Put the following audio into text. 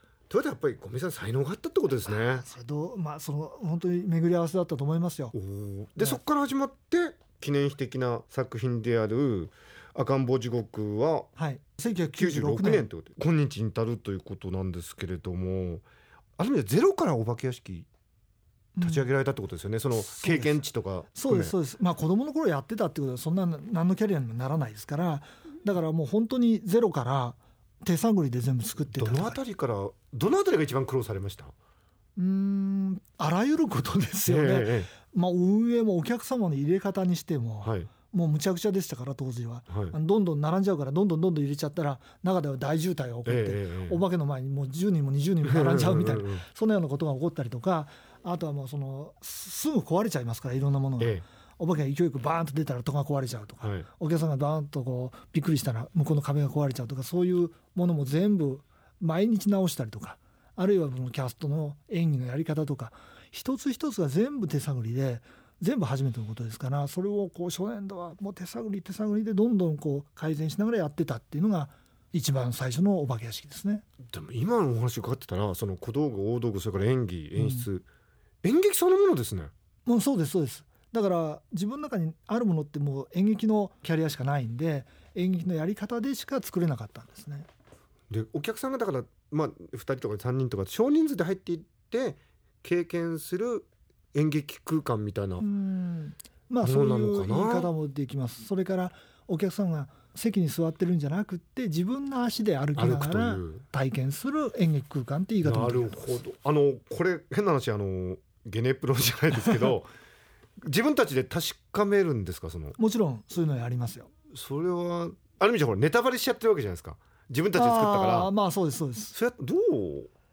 ということはやっぱり五味さん才能があったってことですね。それどうまあその本当に巡り合わせだったと思いますよ。でね。そこから始まって記念碑的な作品である「赤ん坊地獄」ははい。96 1996年年ということで今日に至るということなんですけれどもある意味でゼロからお化け屋敷立ち上げられたってことですよね、その経験値とかそうですうそうです。まあ子供の頃やってたってことはそんな何のキャリアにもならないですから。だからもう本当にゼロから手探りで全部作ってたどのあたりからどのあたりが一番苦労されました？うーんあらゆることですよね、えええまあ運営もお客様の入れ方にしても、えはい。もうむちゃくちゃでしたから当時は。はい。どんどん並んじゃうからどんどんどんどん入れちゃったら中では大渋滞が起こって、えお化けの前にもう10人も20人も並んじゃうみたいなそのようなことが起こったりとかあとはもうそのすすぐ壊れちゃいますからいろんなものが、えお化けが勢いよくバーンと出たら戸が壊れちゃうとか、えはい。お客さんがバーンとこうびっくりしたら向こうの壁が壊れちゃうとかそういうものも全部毎日直したりとかあるいはそのキャストの演技のやり方とか一つ一つが全部手探りで全部初めてのことですからそれをこう初年度はもう手探り手探りでどんどんこう改善しながらやってたっていうのが一番最初のお化け屋敷ですね。でも今のお話伺ってたらその小道具大道具それから演技演出、演劇そのものですねもうそうですそうですだから自分の中にあるものってもう演劇のキャリアしかないんで演劇のやり方でしか作れなかったんですね。でお客さんがだからまあ2人とか3人とか少人数で入っていって経験する演劇空間みたいな、うん。まあそそうういう言い方もできます。それからお客さんが席に座ってるんじゃなくって自分の足で歩きながらという。体験する演劇空間って言い方もなるできます。ほど。あのこれ変な話あのゲネプロじゃないですけど 自分たちで確かめるんですか？その。もちろんそういうのやりますよ。それはある意味じゃほらネタバレしちゃってるわけじゃないですか自分たちで作ったから。まあそうですそうです。それはどう？